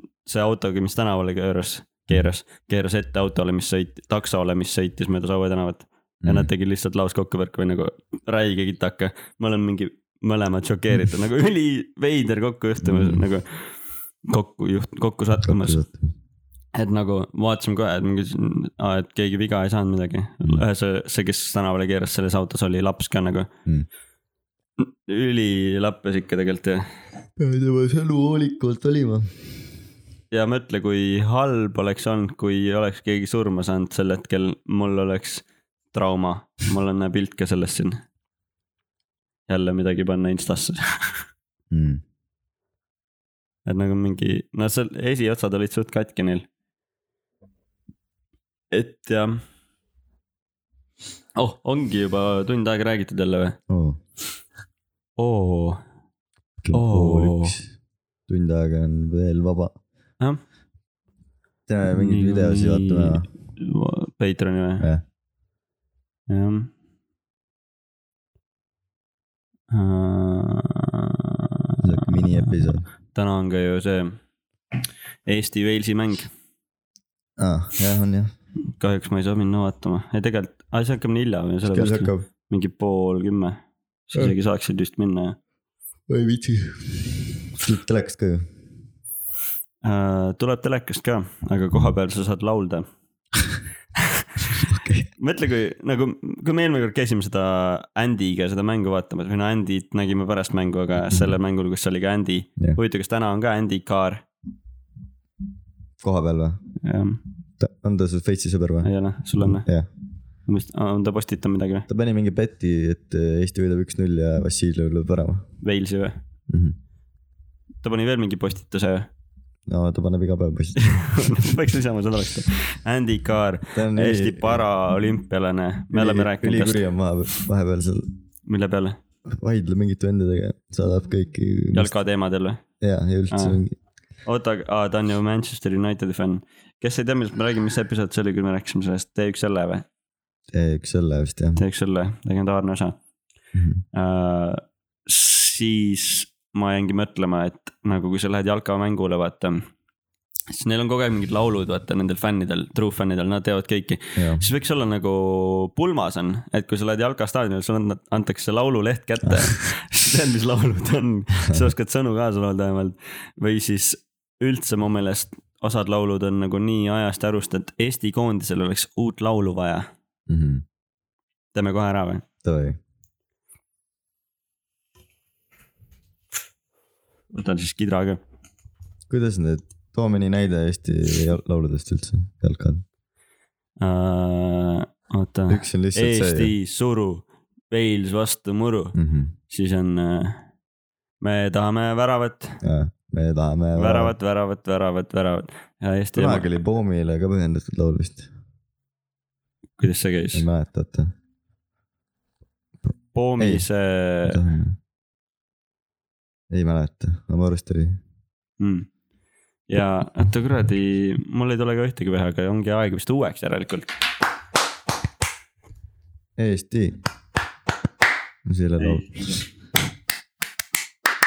see autoga, mis tänavale keeras, keeras, keeras ette autole, mis sõit-, taksole, mis sõitis mööda Saue tänavat. ja mm. Mhm. nad tegid lihtsalt lauskokkupõrku või nagu räige kitaka, me oleme mingi mõlemad šokeeritud nagu üliveider kokkujuhtumas mm. nagu kokku juht-, kokku sattumas. et nagu vaatasime kohe, et mingi, et keegi viga ei saanud midagi mm., see, see, kes tänavale keeras, selles autos oli laps ka nagu mm.. ülilappes ikka tegelikult jah. pead juba sõnuhoolikult olima ja mõtle, kui halb oleks olnud, kui oleks keegi surma saanud sel hetkel, mul oleks trauma, mul on pilt ka sellest siin. jälle midagi panna instasse Mhm. mm.. et nagu mingi, no seal esiotsad olid suht katki neil. et jah. oh, ongi juba tund aega räägitud jälle või oh.? oo. kell pool üks, tund aega on veel vaba jah. teeme mingeid videosid vaatame või? Patreoni või? jah. sihuke miniepisood. täna on ka ju see Eesti-Walesi mäng. aa, jah on jah. kahjuks ma ei saa minna vaatama, ei tegelikult, aa see hakkab nii hilja või sellepärast. kell hakkab? mingi pool kümme, siis isegi saaksid vist minna ja. ei viitsi. telekast ka ju Äh, tuleb telekast ka, aga kohapeal sa saad laulda okay.. mõtle, kui nagu, kui me eelmine kord käisime seda Andy'ga seda mängu vaatamas või no Andy't nägime pärast mängu, aga sellel mängul, kus oli ka Andy yeah.. huvitav, kas täna on ka Andy Kaar? kohapeal või? jah. on ta su Facebooki sõber või? ei ole, sul on või? jah ma vist, on ta postitanud midagi või? ta pani mingi beti, et eh, Eesti võidab üks-null ja Vassiljev lööb värava. Walesi või mm? -hmm. ta pani veel mingi postituse või? no ta paneb iga päev posti peaks lisama seda oleks. Andy Kaar, Eesti paraolümpialane, me oleme rääkinud. ülikuri on vahepeal, vahepeal seal. mille peale? vaidleb mingite vendadega, saadab kõiki. jalka teemadel või? ja, ja üldse Aa. mingi. oota, ta on ju Manchester Unitedi fänn. kes ei tea, millest me räägime, mis episood see oli, kui me rääkisime sellest T1L-e või? T1L-e vist jah. T1L-e, legendaarne osa mm. -hmm. Uh, siis ma jäingi mõtlema, et nagu kui sa lähed jalkamängule, vaata. siis neil on kogu aeg mingid laulud, vaata nendel fännidel, true fännidel, nad teavad kõiki. siis võiks olla nagu pulmas on, et kui sa lähed jalkastaadionile, sulle antakse laululeht kätte siis tead, mis laulud on, sa oskad sõnu kaasa laulda vähemalt. või siis üldse mu meelest osad laulud on nagu nii ajast arust, et Eesti koondisel oleks uut laulu vaja mm. -hmm. teeme kohe ära või? Davai võtan siis kidra ka. kuidas need, too mõni näide Eesti lauludest üldse, jalkad uh,. oota, Eesti see, suru, Wales vastu muru mm, Mhm. -hmm. siis on uh, me tahame väravat. me tahame väravat, väravat, väravat, väravat ja Eesti. kunagi oli Poomile ka põhjendatud laul vist. kuidas see käis? ei mäleta, oota. Äh. Poomi see ei mäleta, oma arust oli mm.. ja oota kuradi, mul ei tule ka ühtegi pähe, aga ongi aeg vist uueks järelikult. Eesti. mis selle laul?